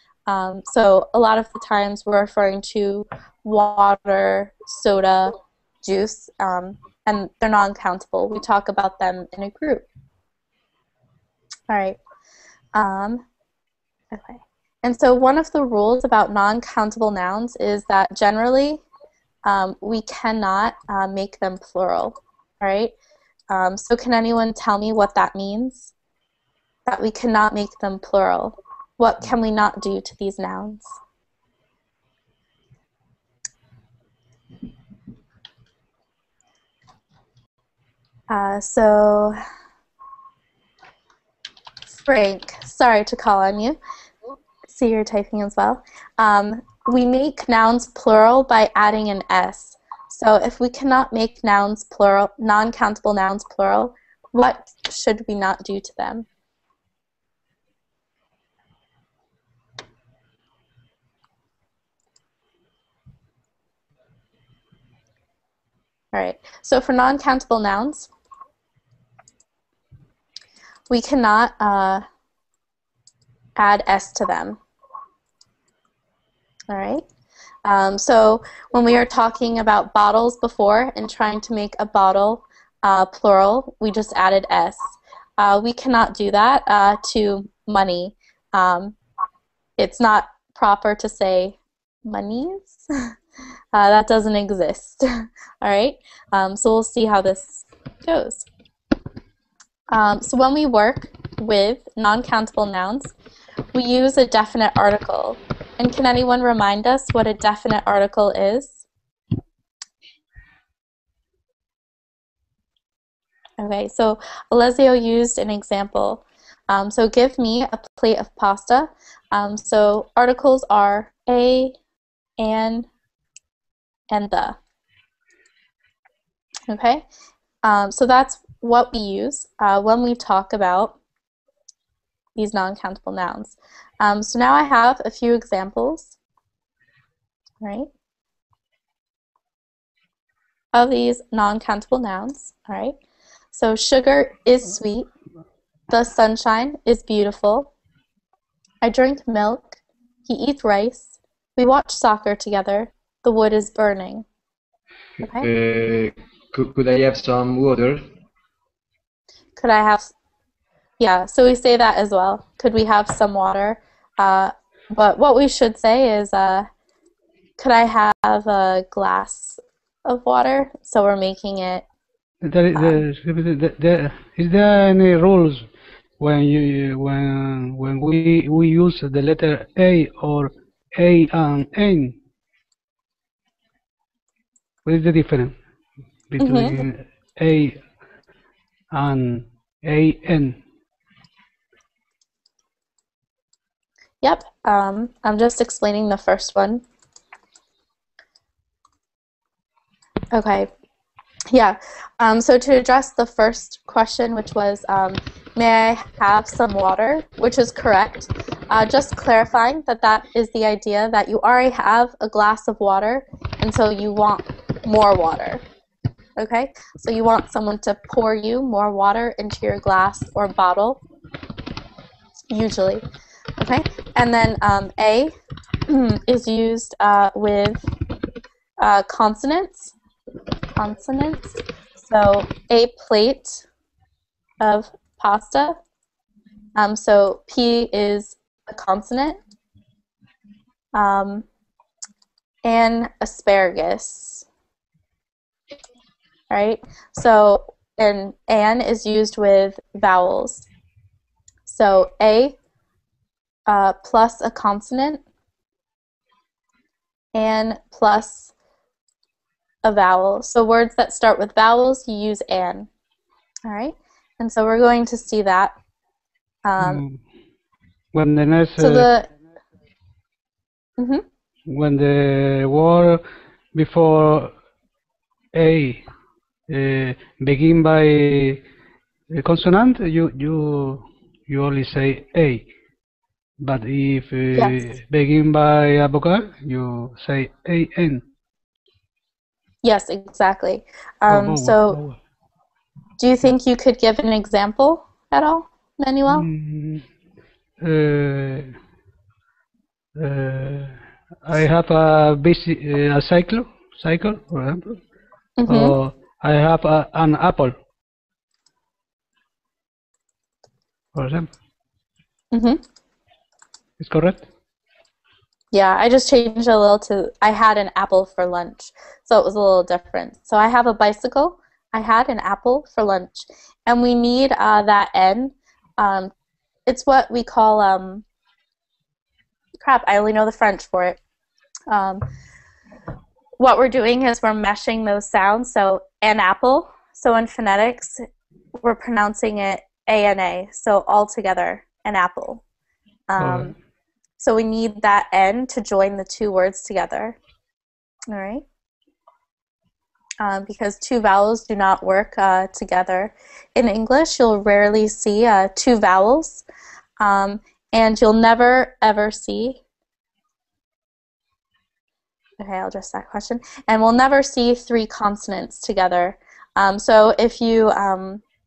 Um, so a lot of the times we're referring to water, soda, juice, um, and they're non-countable. We talk about them in a group. All right. Um, okay. And so one of the rules about non-countable nouns is that generally um, we cannot uh, make them plural. All right. Um, so can anyone tell me what that means? That we cannot make them plural. What can we not do to these nouns? Uh, so, Frank, sorry to call on you. See you're typing as well. Um, we make nouns plural by adding an S. So if we cannot make nouns plural, non-countable nouns plural, what should we not do to them? All right, so for non-countable nouns, we cannot uh, add s to them. All right. Um, so when we were talking about bottles before and trying to make a bottle uh, plural, we just added s. Uh, we cannot do that uh, to money. Um, it's not proper to say monies. Uh, that doesn't exist. All right. Um, so we'll see how this goes. Um, so when we work with non-countable nouns, we use a definite article. And can anyone remind us what a definite article is? Okay, so Alessio used an example. Um, so give me a plate of pasta. Um, so articles are a, and, and the. Okay, um, so that's what we use uh, when we talk about these non-countable nouns. Um, so now I have a few examples, right, of these non-countable nouns, all right. So sugar is sweet. The sunshine is beautiful. I drink milk. He eats rice. We watch soccer together. The wood is burning. Okay. Uh, could, could I have some water? Could I have, yeah, so we say that as well. Could we have some water? Uh, but what we should say is, uh, could I have a glass of water? So we're making it. There, there, there, there, is there any rules when you when when we we use the letter A or A and N? What is the difference between A and A N? Yep, um, I'm just explaining the first one. Okay, yeah, um, so to address the first question, which was, um, may I have some water, which is correct. Uh, just clarifying that that is the idea that you already have a glass of water, and so you want more water. Okay, so you want someone to pour you more water into your glass or bottle, usually. Okay, and then um, A is used uh, with uh, consonants. Consonants. So a plate of pasta. Um, so P is a consonant. Um, and asparagus. Right? So and an is used with vowels. So A uh, plus a consonant and plus a vowel. So words that start with vowels, you use an. All right? And so we're going to see that. Um, When the next so the mhm. when the word before A uh, begin by a consonant, you you you only say A. But if uh, Yes. begin by a vocal, you say A N. Yes, exactly. Oh, Um, oh, so oh. do you think you could give an example at all, Manuel? Mm, uh, uh, I have a basic uh, a cycle cycle for example. Mhm. Or I have a, an apple. For example, hmm is correct? Yeah, I just changed a little to I had an apple for lunch, so it was a little different. So I have a bicycle. I had an apple for lunch, and we need uh, that N. Um, it's what we call um. Crap! I only know the French for it. Um, what we're doing is we're meshing those sounds. So an apple So in phonetics, we're pronouncing it A N A, so all together, an apple. Um. So we need that N to join the two words together. All right. Um, because two vowels do not work uh, together. In English, you'll rarely see uh, two vowels, um, and you'll never ever see. Okay, I'll address that question. And we'll never see three consonants together. Um, so if you um,